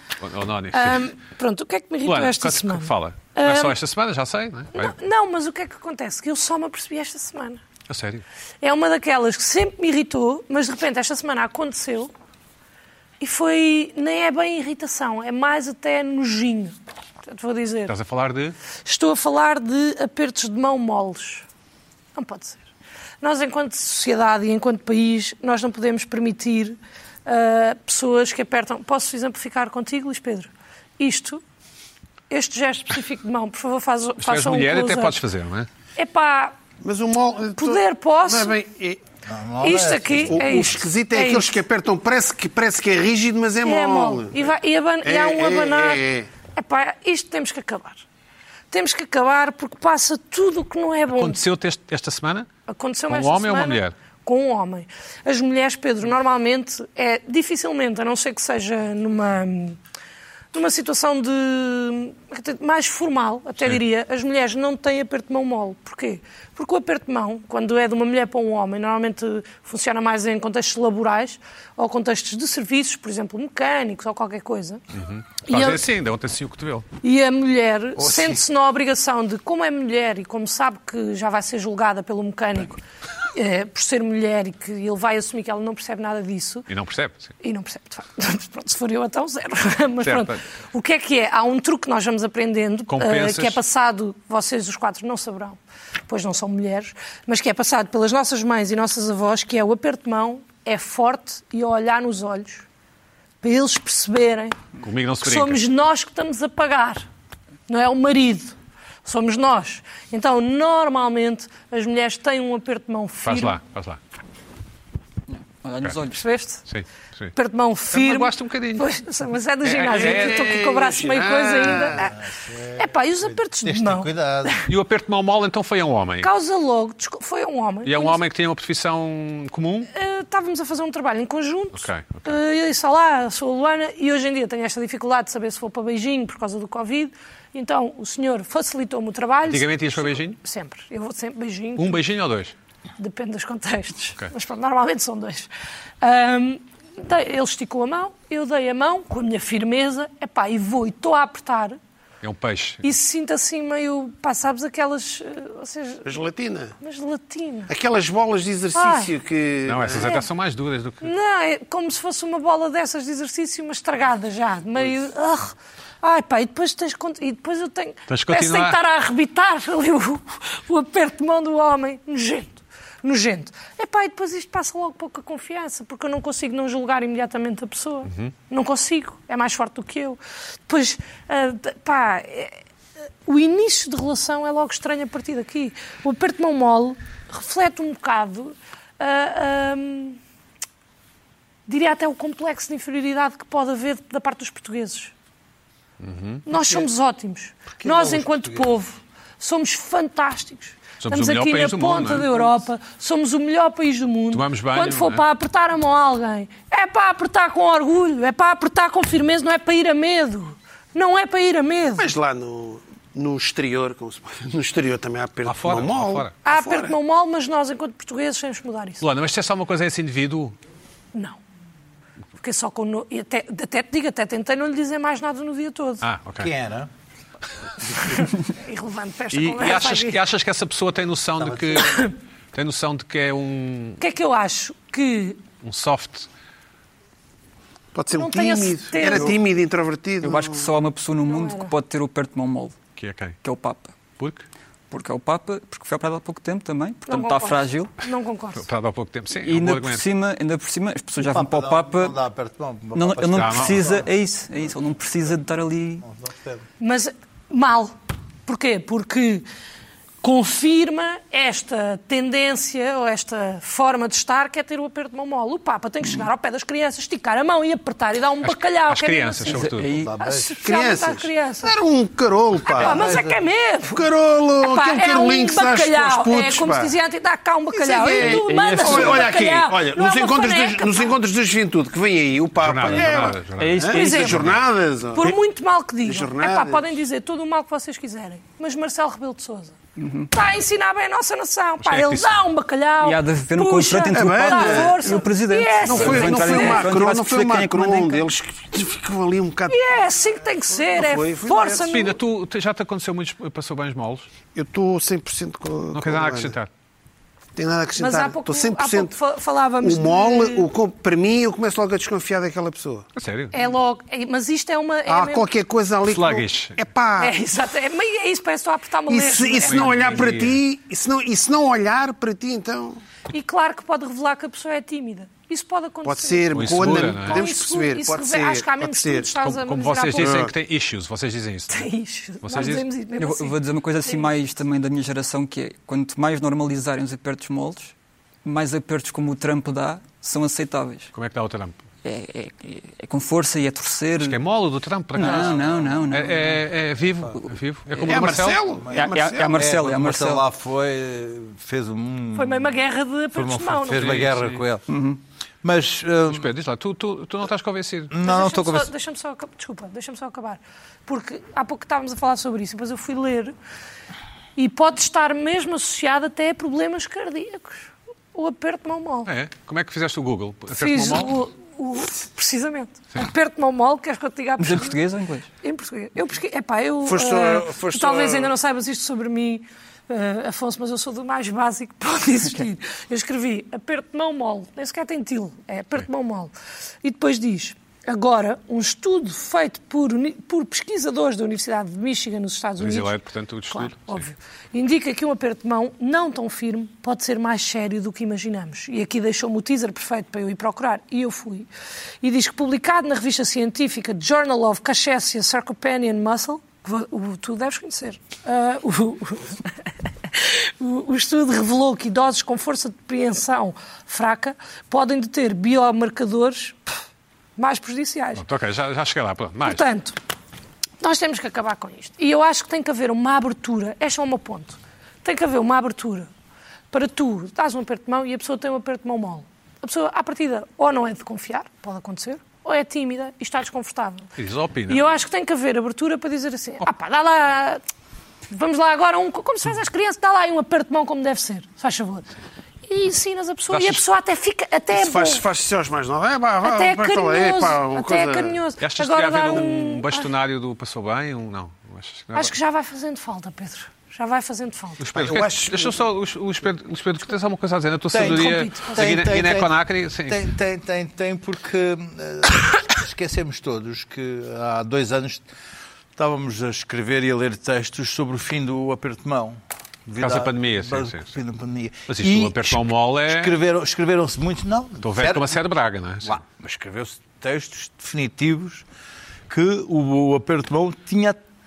O, o Noni. Ahm, pronto, o que é que me irritou Luana, esta quanto- semana? fala. Não é só Ahm, esta semana, já sei, não é? Vai- não, não, mas o que é que acontece? Que eu só me apercebi esta semana. A sério. É uma daquelas que sempre me irritou, mas de repente esta semana aconteceu e foi. nem é bem irritação, é mais até nojinho. Portanto, vou dizer. Estás a falar de. Estou a falar de apertos de mão moles. Não pode ser. Nós, enquanto sociedade e enquanto país, nós não podemos permitir ah, pessoas que apertam. Posso exemplificar contigo, Luís Pedro? Isto, este gesto específico de mão, por favor, faz, Se és façam um mulher, até close-up. podes fazer, não é? Epá, Mas o mal. Poder, posso? Não é bem- é- isto aqui o, é o isto. esquisito é, aqueles isto. que apertam, parece que, parece que é rígido, mas é, É mole. mole. E, vai- e aban- e há É, um é, abanar. é, é. Epá, isto temos que acabar. Temos que acabar porque passa tudo o que não é bom. Aconteceu-te este- esta semana? Aconteceu Com um esta homem ou uma semana mulher? Com um homem. As mulheres, Pedro, normalmente é dificilmente, a não ser que seja numa numa situação de mais formal, até diria, as mulheres não têm aperto de mão mole. Porquê? Porque o aperto de mão, quando é de uma mulher para um homem, normalmente funciona mais em contextos laborais ou contextos de serviços, por exemplo, mecânicos ou qualquer coisa. E Fazem ele- assim, ainda ontem assim o cotovelo. e a mulher sente-se na obrigação de, como é mulher e como sabe que já vai ser julgada pelo mecânico eh, por ser mulher e que ele vai assumir que ela não percebe nada disso, E não percebe. Sim. e não percebe, de facto. Pronto, se for eu, então zero. Mas Certo. pronto, o que é que é? Há um truque que nós vamos aprendendo, Compensas. eh, que é passado, vocês os quatro não saberão, pois não são mulheres, mas que é passado pelas nossas mães e nossas avós, que é o aperto de mão, é forte e a olhar nos olhos, para eles perceberem Comigo não se que brinca. somos nós que estamos a pagar, não é o marido. Somos nós. Então, normalmente, as mulheres têm um aperto de mão firme. Faz lá, faz lá. Olhar nos olhos. Percebeste? Sim, sim. Aperto de mão firme. gosto um bocadinho. Pois, mas é do ginásio, é, eu estou aqui com o braço meio coisa ainda. É pá, e os apertos Tens de de ter mão? cuidado. E o aperto de mão mole então foi a um homem. Causa logo, desco- foi um homem. E é um Mas, homem que tinha uma profissão comum? eh, Estávamos a fazer um trabalho em conjunto. Ok, ok. Eh, eu disse, olá, sou a Luana e hoje em dia tenho esta dificuldade de saber se vou para beijinho por causa do Covid. Então o senhor facilitou-me o trabalho. Antigamente ias para beijinho? Sempre. Eu vou sempre beijinho. Um beijinho ou dois? Depende dos contextos. Ok. Mas pronto, normalmente são dois. Ahm, dei- ele esticou a mão, eu dei a mão com a minha firmeza, epá, e vou e estou a apertar. É um peixe. E sinto assim meio, pá, sabes, aquelas. eh, Ou seja, A gelatina. mas latina. Aquelas bolas de exercício que. Não, é essas até são mais duras do que. Não, é como se fosse uma bola dessas de exercício, mas estragada já. Meio. ah, Ai, pá, e depois tens. cont- E depois eu tenho. Tens que Parece que continuar. tenho que estar a arrebitar ali o, o aperto de mão do homem. Nojento. Nojento. Epá, e depois isto passa logo pouca confiança, porque eu não consigo não julgar imediatamente a pessoa. Uhum. Não consigo. É mais forte do que eu. Depois, ah, de- pá, é- o início de relação é logo estranho a partir daqui. O aperto de mão mole reflete um bocado. ah, ah, diria até o complexo de inferioridade que pode haver da parte dos portugueses. Uhum. Nós somos ótimos. Nós, enquanto povo, somos fantásticos. Somos Estamos o melhor aqui país na do mundo, ponta não é? da Europa, somos o melhor país do mundo. Tomamos banho, Quando for não é? para apertar a mão a alguém, é para apertar com orgulho, é para apertar com firmeza, não é para ir a medo. Não é para ir a medo. Mas lá no, no exterior, como se pode- no exterior também há perto Lá fora, de mão lá mole. fora. Há aperto de mão mole, mas nós, enquanto portugueses, temos que mudar isso. Luana, mas se é só uma coisa a esse indivíduo, Não. Porque só com. no- e Até, até te digo, até tentei não lhe dizer mais nada no dia todo. ah, ok. Quem era? Irrelevante para esta E, e conversa achas, aqui. que, achas que essa pessoa tem noção de que tem noção de que é um, O que é que eu acho? Que um soft? Pode ser Não um tenho a tímido. certeza. Era tímido, introvertido. Eu acho que só há uma pessoa no mundo que pode ter o perto de mão mole, Que é quem? que é o Papa. Porque? Porque é o Papa, porque foi operado há pouco tempo também, não portanto está concordo. frágil. Não concordo. Para há pouco tempo. Sim, é E um bom ainda por, argumento. cima, ainda por cima, as pessoas já vão para o Papa. Não dá perto de mão. o Não, Papa ele não Não, não. precisa, é isso, é isso, ele não precisa de estar ali. está- não percebe. Mas mal. Porquê? Porque confirma esta tendência ou esta forma de estar que é ter o aperto de mão mole. O Papa tem que chegar ao pé das crianças, esticar a mão e apertar e dar um bacalhau. às que é mesmo crianças, assim. são- Sobretudo. Aí- Dá Ah, beijo. especialmente às crianças. Era um carolo, pá. Pá, mas é que é mesmo. Um carolo, Pá, aquele é um carolinho que se dá aos bacalhau. putos, é como pá. se dizia antes, dá cá um Isso bacalhau. é E tu que é- mandas Olha, um olha aqui, bacalhau. olha, Não nos, é uma encontros faneca, dos, nos pá. encontros da juventude que vem aí, o Papa. Jornada, é, jornada, pá. jornada. É isto, Hã? é isto. As jornadas. ó. Por muito mal que digam. jornadas. Epá, podem dizer todo o mal que vocês quiserem. Mas Marcelo Rebelo de Souza está a ensinar bem a nossa nação. Pá, é que ele isso- dá um bacalhau. E há de haver um puxa, contrato entre o Amanda, dá Papa força. e o Presidente. E é Não assim- foi, não Vão entrar foi um em- o vão Macron, entrar não a foi o perceber quem é que manda em Macron. campo. Eles ficam ali um bocado. E é assim que tem que ser. é foi, foi força Pina, no... tu, tu- já te aconteceu muitos passou bens moles? Eu estou 100% com. Não queres nada a acrescentar? Tem nada a Mas há acrescentar. pouco, Estou há pouco 100%. fa- falávamos O mole, de... o, com- para mim, eu começo logo a desconfiar daquela pessoa. A sério? É logo... é- Mas isto é uma... É Há mesmo- Ah, qualquer coisa ali. Sluggish. É pá. É, exato. É, meio- é isso, parece que estou a apertar uma é? E lesma. se, e se não olhar para ti, e se não, e se não olhar para ti, então E claro que pode revelar que a pessoa é tímida. Isso pode acontecer. pode ser, Ou com insegura, andam- não é? podemos Isso- perceber, isso pode revela- ser, Acho que há menos pode tudo ser. estás a Como, como misturar vocês com- dizem que tem issues, vocês dizem isso. não é? Isso, Nós dizem- dizemos isso mesmo Eu vou, assim. eu vou dizer uma coisa assim mais também da minha geração, que é quanto mais normalizarem os apertos moldes, mais apertos como o Trump dá são aceitáveis. Como é que dá o Trump? É, é- é- é com força e é torcer. Acho que é mole do Trump, para cá. Não, não, não, não. É, é- é vivo, é vivo. É como É o Marcelo. Marcelo? É, é, é a Marcelo, é, a quando o Marcelo Marcelo. lá foi, fez um. Foi mesmo uma guerra de foi apertos uma- de mão. não fez foi? uma Sim, guerra sim. com ele. Uhum. Mas. hum, Espera, diz lá, tu, tu, tu não estás convencido. não, não Mas estou deixa-me só- convencido. Deixa-me só, acab- desculpa, deixa-me só acabar. Porque há pouco estávamos a falar sobre isso, depois eu fui ler e pode estar mesmo associado até a problemas cardíacos. O aperto de mão mole. É? Como é que fizeste o Google? Fiz Aperto-me ao mole? o, o- precisamente. Aperto de mão mole, queres que eu te diga a Mas em português ou em inglês? Em português. Eu pesquei. Epá, eu. Foste ah, eh, ao- foste tu talvez ao- ainda não saibas isto sobre mim, ah, Afonso, mas eu sou do mais básico que pode existir. Eu escrevi aperto de mão mole. Nem sequer tem til. É aperto de mão mole. E depois diz. Agora, um estudo feito por, uni- por pesquisadores da Universidade de Michigan, nos Estados Mas Unidos. ele é, portanto, o estudo, Claro, sim. óbvio. Indica que um aperto de mão não tão firme pode ser mais sério do que imaginamos. E aqui deixou-me o teaser perfeito para eu ir procurar. E eu fui. E diz que publicado na revista científica Journal of Cachexia Sarcopenian Muscle, que vo- o- tu deves conhecer, ah, o- o- o estudo revelou que idosos com força de preensão fraca podem deter biomarcadores pff, mais prejudiciais. Pronto, ok, já, já cheguei lá. Pronto, mais. Portanto, nós temos que acabar com isto. E eu acho que tem que haver uma abertura. Este é o meu ponto. Tem que haver uma abertura para tu dás um aperto de mão e a pessoa tem um aperto de mão mole. A pessoa, à partida, ou não é de confiar, pode acontecer, ou é tímida e está desconfortável. E diz, opina. E eu acho que tem que haver abertura para dizer assim: ah pá, dá lá. Vamos lá agora, um, como se faz às crianças, dá lá aí um aperto de mão como deve ser, se faz favor. E ensinas a pessoa, e a Achas- pessoa até fica. Até é Se faz, boa. faz-se aos mais novos. É, pá, vá, Até é vai para lá, é, carinhoso. pá, uma até é coisa- carinhoso. Achas que Agora devia dá haver um. um bastonário do Passou Bem? Um, não. Achas que não é Acho que já vai fazendo falta, Pedro. Já vai fazendo falta. Luís Pedro, o eu que é que- acho- Deixa eu só, Luís Luís Pedro, Luís Pedro, que tens alguma coisa a dizer na tua Tem, sabedoria interrompi-te. da Tem, Guiné- tem, tem. Guiné-Conakry? Sim. Tem, tem, tem, tem, porque eh, esquecemos todos que há dois anos estávamos a escrever e a ler textos sobre o fim do aperto de mão. Devido causa à- da pandemia, sim, por- sim, sim. fim da pandemia. Mas isto do aperto de mão mole é- escreveram- Escreveram-se muito, não. Estou velho como a Sérgio Braga, não é? Sim. Lá, mas escreveu-se textos definitivos que o, o aperto de mão tinha